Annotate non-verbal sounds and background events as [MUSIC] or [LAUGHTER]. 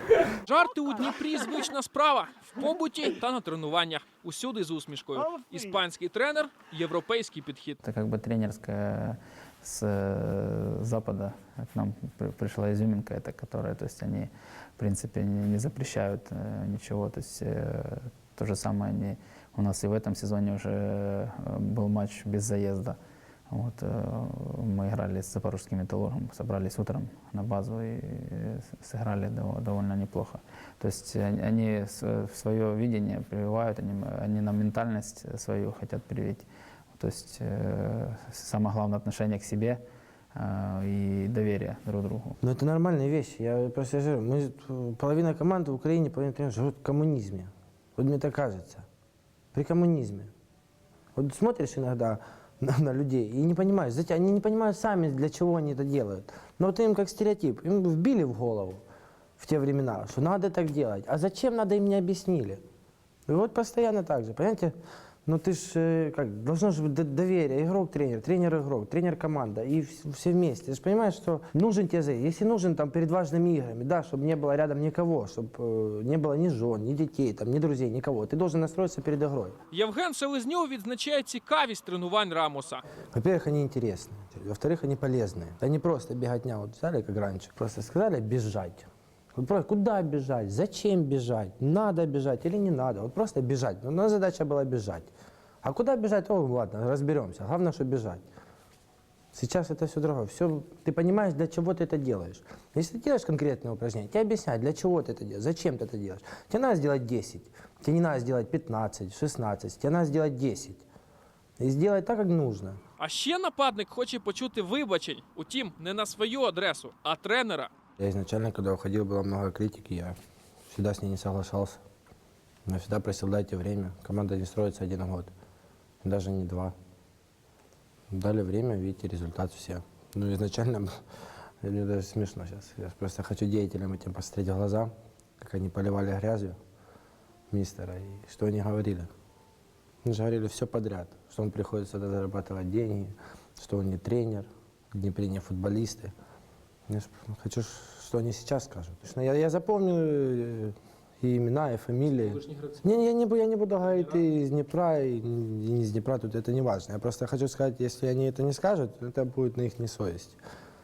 Жарти у Дніпрі звична справа в побуті та на тренуваннях. Усюди з усмішкою. Іспанський тренер, європейський підхід. Це якби тренерська с э, Запада к нам пришла изюминка, это которая, то есть они, в принципе, не, не запрещают э, ничего, то есть э, то же самое они, у нас и в этом сезоне уже был матч без заезда, вот, мы играли с запорожским металлургом, собрались утром на базу и сыграли довольно неплохо. То есть они свое видение прививают, они, они на ментальность свою хотят привить. То есть э, самое главное отношение к себе э, и доверие друг другу. Ну, это нормальная вещь. Я просто говорю, мы, половина команды в Украине, половина тренеров живут в коммунизме. Вот мне так кажется. При коммунизме. Вот смотришь иногда [LAUGHS] на, на людей и не понимаешь, зачем, они не понимают сами, для чего они это делают. Но вот им как стереотип, им вбили в голову в те времена, что надо так делать. А зачем надо им не объяснили. И вот постоянно так же, понимаете? Ну ты ж, э, как, должно же быть д- доверие, игрок-тренер, тренер-игрок, тренер-команда, и вс- все вместе. Ты же понимаешь, что нужен тебе зритель. Если нужен там перед важными играми, да, чтобы не было рядом никого, чтобы э, не было ни жен, ни детей, там, ни друзей, никого. Ты должен настроиться перед игрой. Євген Селезньов відзначає цікавість тренувань Рамоса. Во-первых, они интересны. Во-вторых, они полезные. Это не просто беготня, вот взяли, как раньше, просто сказали бежать. Вот просто куда бежать, зачем бежать, надо бежать или не надо. Вот просто бежать. Ну, Но нас задача была бежать. А куда бежать? О, ладно, разберемся. Главное, что бежать. Сейчас это все другое. Все, ты понимаешь, для чего ты это делаешь. Если ты делаешь конкретное упражнение, тебе объясняют, для чего ты это делаешь, зачем ты это делаешь. Тебе надо сделать 10, тебе не надо сделать 15, 16, тебе надо сделать 10. І зробити так, як нужно. А ще нападник хоче почути вибачень, утім, не на свою адресу, а тренера. Я изначально, когда уходил, было много критики, я всегда с ней не соглашался. Я всегда просил, дайте время. Команда не строится один год, даже не два. Дали время, видите, результат все. Ну, изначально, мне даже смешно сейчас. Я просто хочу деятелям этим посмотреть в глаза, как они поливали грязью мистера, и что они говорили. Они же говорили все подряд, что он приходит сюда зарабатывать деньги, что он не тренер, не футболисты. Я хочу, что они сейчас скажут. Я, я запомню э, и имена, и фамилии. Не, не, я, не, я не буду говорить и из Днепра, и, не из Днепра, тут это не важно. Я просто хочу сказать, если они это не скажут, это будет на их совесть.